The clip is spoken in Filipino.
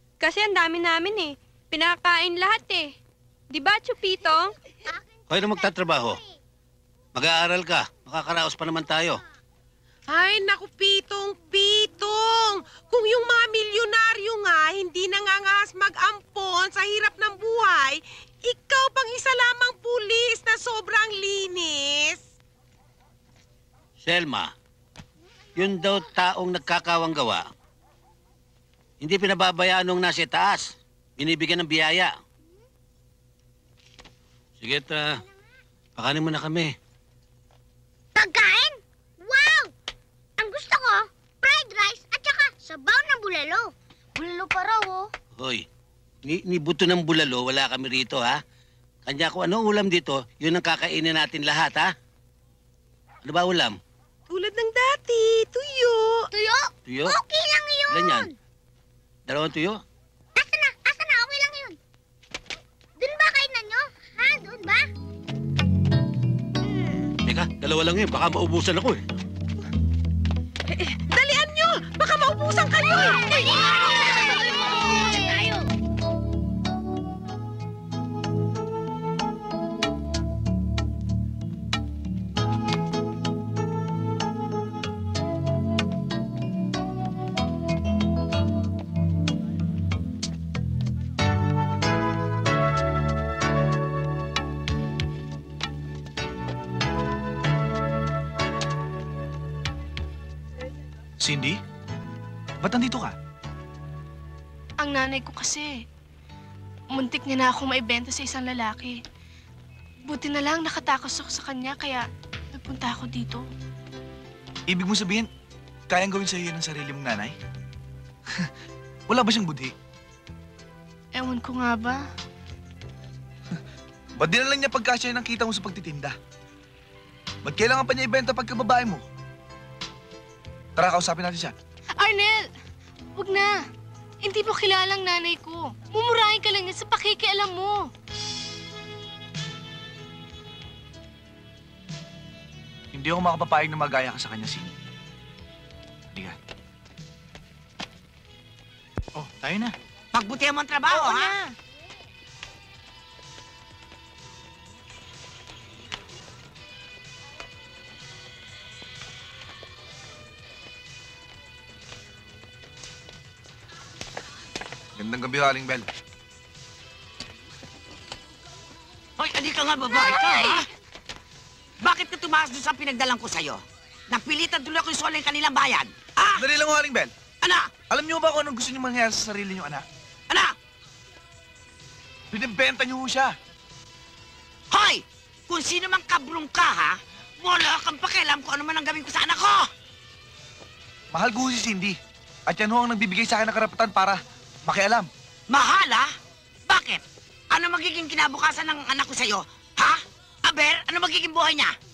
Kasi ang dami namin eh. Pinakain lahat eh. Di ba, Chupitong? Kayo na magtatrabaho. Mag-aaral ka. Makakaraos pa naman tayo. Ay naku, pitong, pitong! Kung yung mga milyonaryo nga hindi nangangahas mag-ampon sa hirap ng buhay, ikaw pang isa lamang pulis na sobrang linis. Selma, yun daw taong nagkakawang gawa. Hindi pinababayaan nung nasa taas. Binibigyan ng biyaya. Sige, ta. Pakanin mo na kami. Pagkain? Wow! Ang gusto ko, fried rice at saka sabaw ng bulalo. Bulalo pa raw, oh. Hoy, ni, ni buto ng bulalo, wala kami rito, ha? Kanya kung ano ulam dito, yun ang kakainin natin lahat, ha? Ano ba ulam? Tulad ng dati, tuyo. Tuyo? Tuyo? Okay lang yun. Ilan yan? Dalawang tuyo? Asa na? Asa na? Okay lang yun. Doon ba kain na ba? Teka, dalawa lang yun. Baka maubusan ako eh. Dalian nyo! Baka maubusan kayo eh! Cindy? Ba't nandito ka? Ang nanay ko kasi, muntik niya na ako maibenta sa isang lalaki. Buti na lang nakatakas ako sa kanya, kaya nagpunta ako dito. Ibig mo sabihin, kayang gawin sa'yo yun ng sarili mong nanay? Wala ba siyang budhi? Ewan ko nga ba? Ba't di na lang niya pagkasya ng kita mo sa pagtitinda? Ba't kailangan pa niya ibenta pagka babae mo? Tara, kausapin natin siya. Arnel! Huwag na! Hindi mo kilalang nanay ko. Mumurahin ka lang niya sa pakikialam mo. Hindi ako makapapayag na magaya ka sa kanya, Cindy. Halika. Oh, tayo na. Pagbutihan mo ang trabaho, Oo ha? na. Gandang gabi, Aling Bell. Hoy, alika nga, babae ka, ha? Bakit ka tumakas doon sa pinagdalang ko sa'yo? Napilitan tuloy ako yung solo yung kanilang bayan. Ah! Dali lang, Aling Bell. Ana! Alam niyo ba kung anong gusto niyo mangyari sa sarili niyo, anak? Ana! Binibenta niyo ho siya. Hoy! Kung sino mang kabrong ka, ha? Wala kang pakialam kung ano man ang gawin ko sa anak ko! Mahal ko si Cindy. At yan ho ang nagbibigay sa akin ng karapatan para makialam. Mahal, ha? Bakit? Ano magiging kinabukasan ng anak ko sa'yo? Ha? Aber, ano magiging buhay niya?